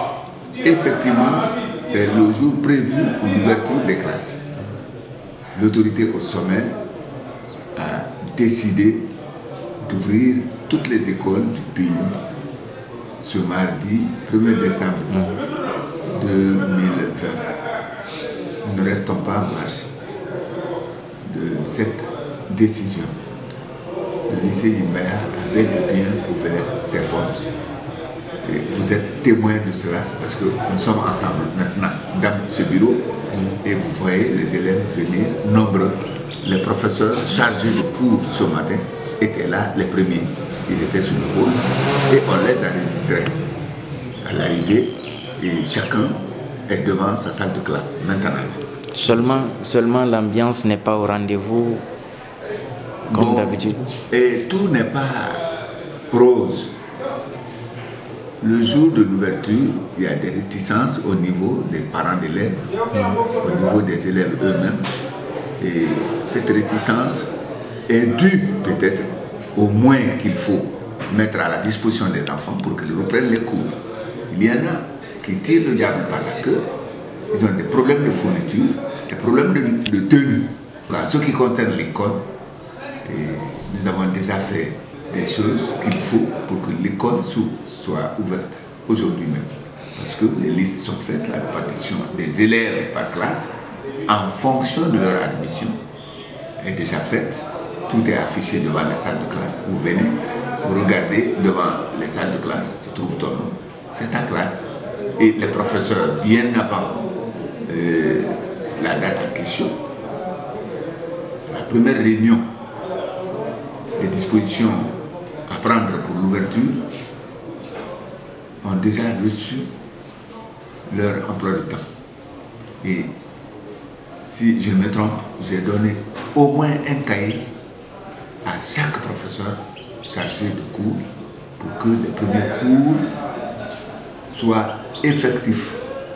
effectivement, c'est le jour prévu pour l'ouverture des classes. L'autorité au sommet a décidé d'ouvrir toutes les écoles du pays ce mardi 1er décembre 2020. Nous ne restons pas en marche de cette décision. Le lycée Imbaya a bel et bien ouvert ses portes. Vous êtes témoin de cela parce que nous sommes ensemble maintenant dans ce bureau et vous voyez les élèves venir nombreux. Les professeurs chargés de cours ce matin étaient là, les premiers. Ils étaient sur le pôle et on les enregistrait à l'arrivée et chacun est devant sa salle de classe maintenant. Seulement, seulement l'ambiance n'est pas au rendez-vous comme Bon, d'habitude. Et tout n'est pas rose. Le jour de l'ouverture, il y a des réticences au niveau des parents d'élèves, au niveau des élèves eux-mêmes. Et cette réticence est due peut-être au moins qu'il faut mettre à la disposition des enfants pour qu'ils reprennent les cours. Il y en a qui tirent le diable par la queue, ils ont des problèmes de fourniture, des problèmes de, de tenue. En ce qui concerne l'école, et nous avons déjà fait des choses qu'il faut pour que l'école soit ouverte aujourd'hui même. Parce que les listes sont faites, la répartition des élèves par classe en fonction de leur admission est déjà faite. Tout est affiché devant la salle de classe. Vous venez, vous regardez devant les salles de classe, tu trouves ton nom. C'est ta classe. Et les professeurs, bien avant euh, la date en question, la première réunion les dispositions à prendre pour l'ouverture ont déjà reçu leur emploi du temps. Et si je ne me trompe, j'ai donné au moins un cahier à chaque professeur chargé de cours pour que les premiers cours soient effectifs.